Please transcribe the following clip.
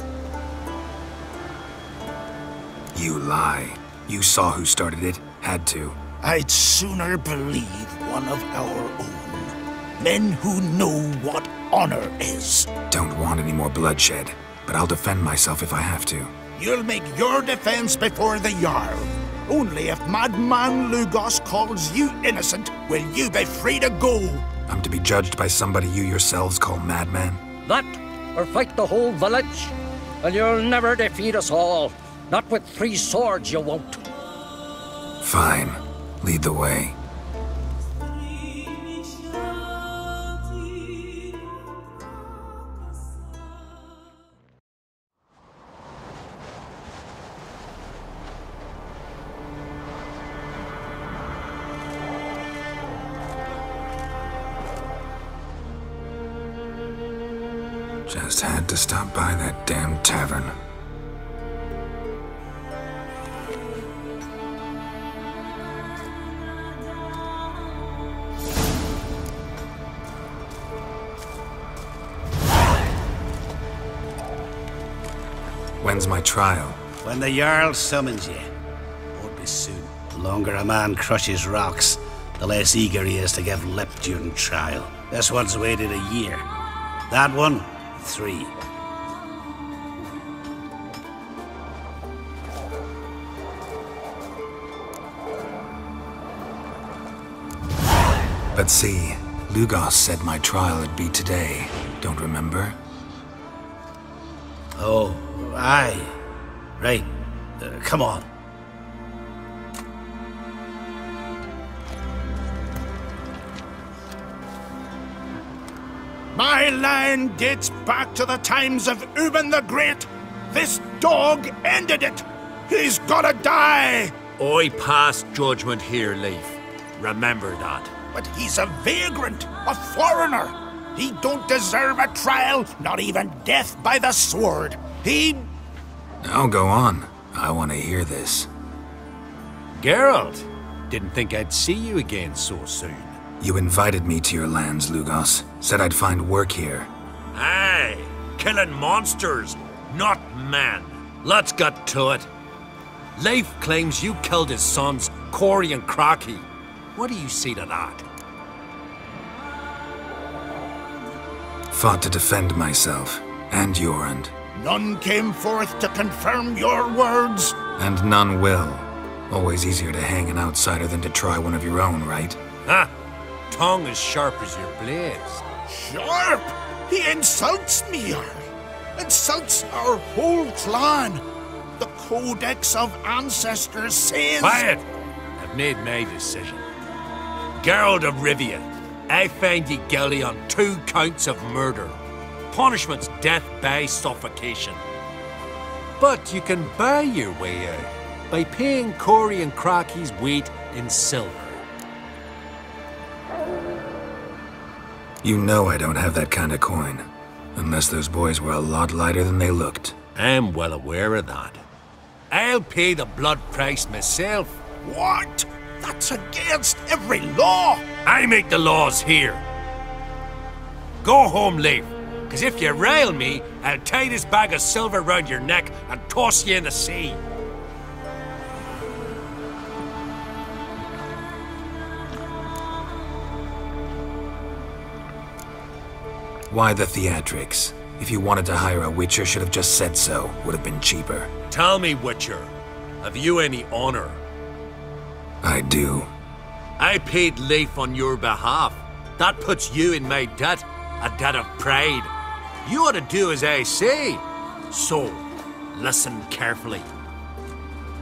You lie. You saw who started it. Had to. I'd sooner believe one of our own. Men who know what honor is. Don't want any more bloodshed, but I'll defend myself if I have to. You'll make your defense before the Jarl. Only if Madman Lugos calls you innocent will you be free to go. I'm to be judged by somebody you yourselves call madman? That, or fight the whole village? And you'll never defeat us all. Not with three swords, you won't. Fine. Lead the way. When's my trial? When the Jarl summons you. Won't be soon. The longer a man crushes rocks, the less eager he is to give lip during trial. This one's waited a year. That one, three. But see, Lugos said my trial would be today. Don't remember? Oh, aye. Right. Uh, come on. My line dates back to the times of Uben the Great. This dog ended it. He's gotta die. I pass judgment here, Leif. Remember that. But he's a vagrant, a foreigner. He don't deserve a trial, not even death by the sword. He. Now go on. I want to hear this. Geralt, didn't think I'd see you again so soon. You invited me to your lands, Lugos. Said I'd find work here. Aye, killing monsters, not men. Let's get to it. Leif claims you killed his sons, Corey and Crocky. What do you see to that? Fought to defend myself, and Jorund. None came forth to confirm your words. And none will. Always easier to hang an outsider than to try one of your own, right? Huh? Tongue as sharp as your blades. Sharp? He insults me, Jarl. Insults our whole clan. The Codex of Ancestors says. Quiet! I've made my decision. Geralt of Rivia, I find you guilty on two counts of murder. Punishment's death by suffocation. But you can buy your way out by paying Corey and Crocky's weight in silver. You know I don't have that kind of coin. Unless those boys were a lot lighter than they looked. I'm well aware of that. I'll pay the blood price myself. What? That's against every law. I make the laws here. Go home, Leif. Because if you rail me, I'll tie this bag of silver round your neck and toss you in the sea. Why the theatrics? If you wanted to hire a Witcher, should have just said so. Would have been cheaper. Tell me, Witcher, have you any honor? I do. I paid Leif on your behalf. That puts you in my debt, a debt of pride. You ought to do as I say. So, listen carefully.